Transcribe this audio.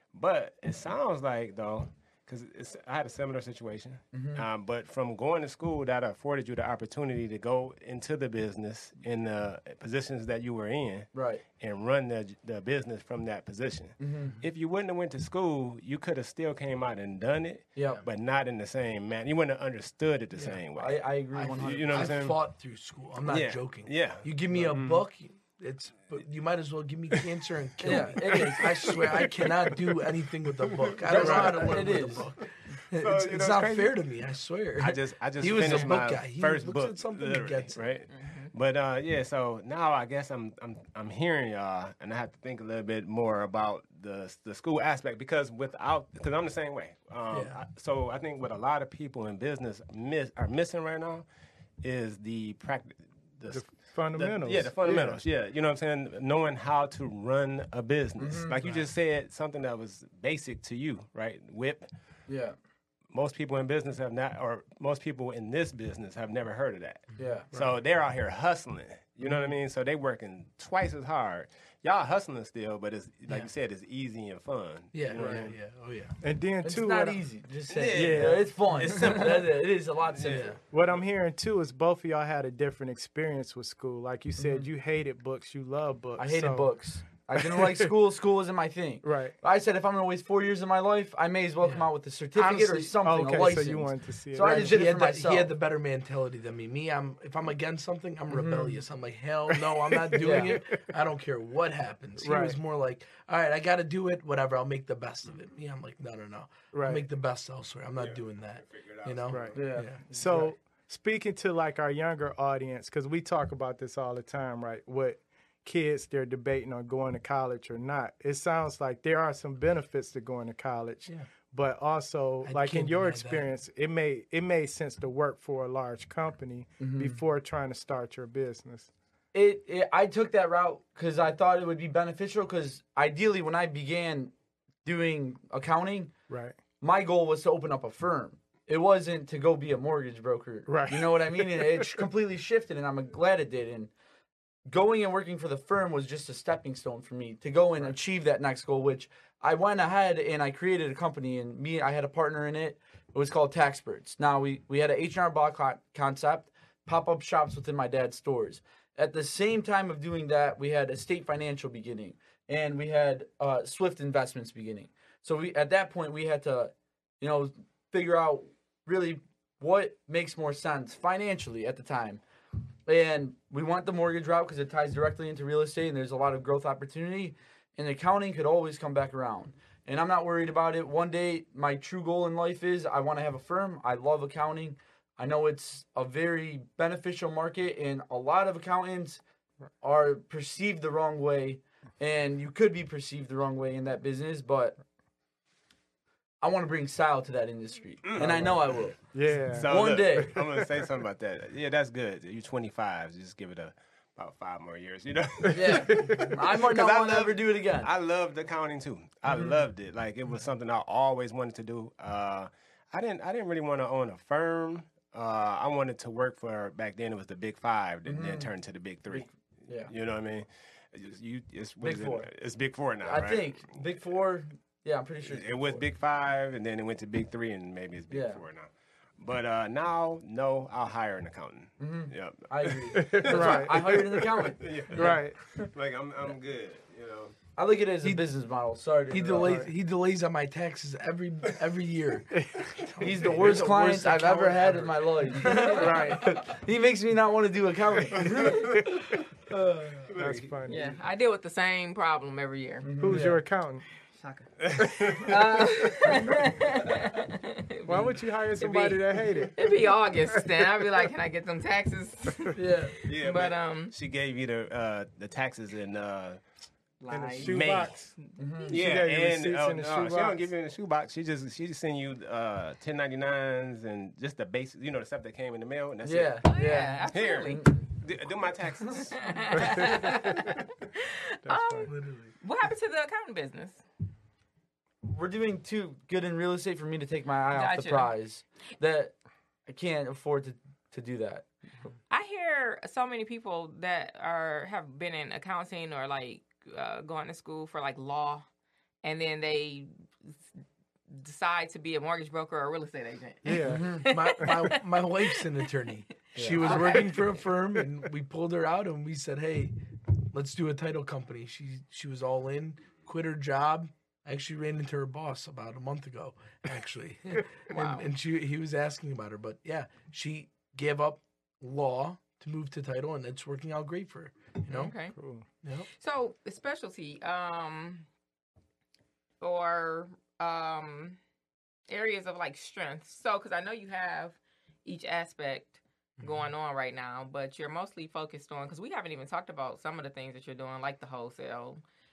But it sounds like though, because I had a similar situation. Mm-hmm. Um, but from going to school, that afforded you the opportunity to go into the business in the positions that you were in, Right. and run the the business from that position. Mm-hmm. If you wouldn't have went to school, you could have still came out and done it, Yep. but not in the same manner. You wouldn't have understood it the same way. I agree I, one hundred. you know what I'm I saying? fought through school. I'm not Yeah. joking. Yeah. You give me a book, it's but you might as well give me cancer and kill Yeah, me. it is. I swear I cannot do anything with a book. I don't know how to learn It with is. a book. So, it's you know, it's not crazy. fair to me. I swear. I just I just He was a finished book my guy. He first looks book, at something, he literally, gets right? But uh, yeah, so now I guess I'm I'm I'm hearing y'all, and I have to think a little bit more about the the school aspect because without because I'm the same way. Um, Yeah. I- so I think what a lot of people in business miss are missing right now is the practice. The, The the- fundamentals. yeah, the fundamentals. Yeah. you know what I'm saying? Knowing how to run a business. Mm-hmm. like you just said, something that was basic to you, right? Whip. Yeah. Most people in business have not, or most people in this business have never heard of that. Yeah. So they're out here hustling. You know what I mean? So they working twice as hard. Y'all hustling still, but it's like Yeah. you said, it's easy and fun. Yeah, You know what I yeah, mean? yeah. Oh yeah. And then It's too, it's not what, I- easy. Just saying. Yeah. Yeah. It's fun. It's simple. it is a lot simpler. what I'm hearing too is both of y'all had a different experience with school. Like you Mm-hmm. said, you hated books, you love books. I hated so- books. I didn't like school. School wasn't my thing. Right. I said if I'm gonna waste four years of my life, I may as well come out with a certificate or something, Okay, a license. so you wanted to see it. So I just did he, it had for the, myself. he had the better mentality than me. Me, I'm if I'm against something, I'm mm-hmm. rebellious. I'm like, hell no, I'm not doing Yeah. it. I don't care what happens. He Right. was more like, all right, I got to do it. Whatever, I'll make the best of it. Mm-hmm. Me, I'm like, no, no, no. I'll Right. make the best elsewhere. I'm not doing that. You know. Right. Yeah. So speaking to like our younger audience, because we talk about this all the time, right? What kids they're debating on going to college or not. It sounds like there are some benefits to going to college. Yeah. But also, I like in your deny that. experience, it made it made sense to work for a large company Mm-hmm. before trying to start your business. it, it I took that route because I thought it would be beneficial. Because ideally, when I began doing accounting, Right. my goal was to open up a firm. It wasn't to go be a mortgage broker. Right. You know what I mean? And it completely shifted, and I'm glad it did. And going and working for the firm was just a stepping stone for me to go and achieve that next goal. Which I went ahead and I created a company, and me, I had a partner in it. It was called Taxperts. Now we we had an H&R Block co- concept, pop up shops within my dad's stores. At the same time of doing that, we had Estate Financial beginning, and we had uh, Swift Investments beginning. So we at that point we had to, you know, figure out really what makes more sense financially at the time. And we want the mortgage route because it ties directly into real estate and there's a lot of growth opportunity. And accounting could always come back around. And I'm not worried about it. One day, my true goal in life is I want to have a firm. I love accounting. I know it's a very beneficial market, and a lot of accountants are perceived the wrong way. And you could be perceived the wrong way in that business, but I want to bring style to that industry. And I know I will. Yeah. So One look, day. I'm gonna say something about that. Yeah, that's good. You're 25. Just give it a about five more years. You know. Yeah. I might 'Cause not I want to love- ever do it again. I loved accounting too. I loved it. Like it was something I always wanted to do. Uh, I didn't. I didn't really want to own a firm. Uh, I wanted to work for back then. It was the Big Five, that then turned to the Big Three. yeah. You know what I mean? It's, you, it's Big it? Four. It's Big Four now. I right? think Big Four. Yeah, I'm pretty sure. it's it was Four. Big Five, and then it went to Big Three, and maybe it's Big Yeah. Four now. But uh, now, no, I'll hire an accountant. Mm-hmm. Yep. I agree. Right. Right. I hired an accountant. Right. like I'm, I'm good. You know. I look at it as a business model. Sorry. To He interrupt. delays. He delays on my taxes every every year. He's the worst client worst I've ever had ever. in my life. right. he makes me not want to do accounting. Uh, That's funny. Yeah, I deal with the same problem every year. Mm-hmm. Who's your accountant? Uh, Why would you hire somebody that hate it? It'd be August, then I'd be like, "Can I get them taxes?" Yeah. Yeah, but um, she gave you the uh, the taxes in uh, In the like, shoebox. yeah, gave you and receipts uh, in the no, she don't give you in the shoebox. She just she just send you uh, 1099s and just the basic, you know, the stuff that came in the mail, and that's Yeah, it. oh, yeah, yeah. absolutely. Do, do my taxes. um, what happened to the accounting business? We're doing too good in real estate for me to take my eye off the prize. That I can't afford to, to do that. I hear so many people that are have been in accounting or like uh, going to school for like law, and then they decide to be a mortgage broker or a real estate agent. Yeah. my, my my wife's an attorney. She was working for a firm, and we pulled her out, and we said, "Hey, let's do a title company." She she was all in, quit her job. I actually ran into her boss about a month ago, actually, Wow. and, and she he was asking about her, but yeah, she gave up law to move to title, and it's working out great for her. You know, Okay. Cool. Yep. So the specialty, um, or um, areas of like strength. So, because I know you have each aspect going on right now, but you're mostly focused on because we haven't even talked about some of the things that you're doing, like the wholesale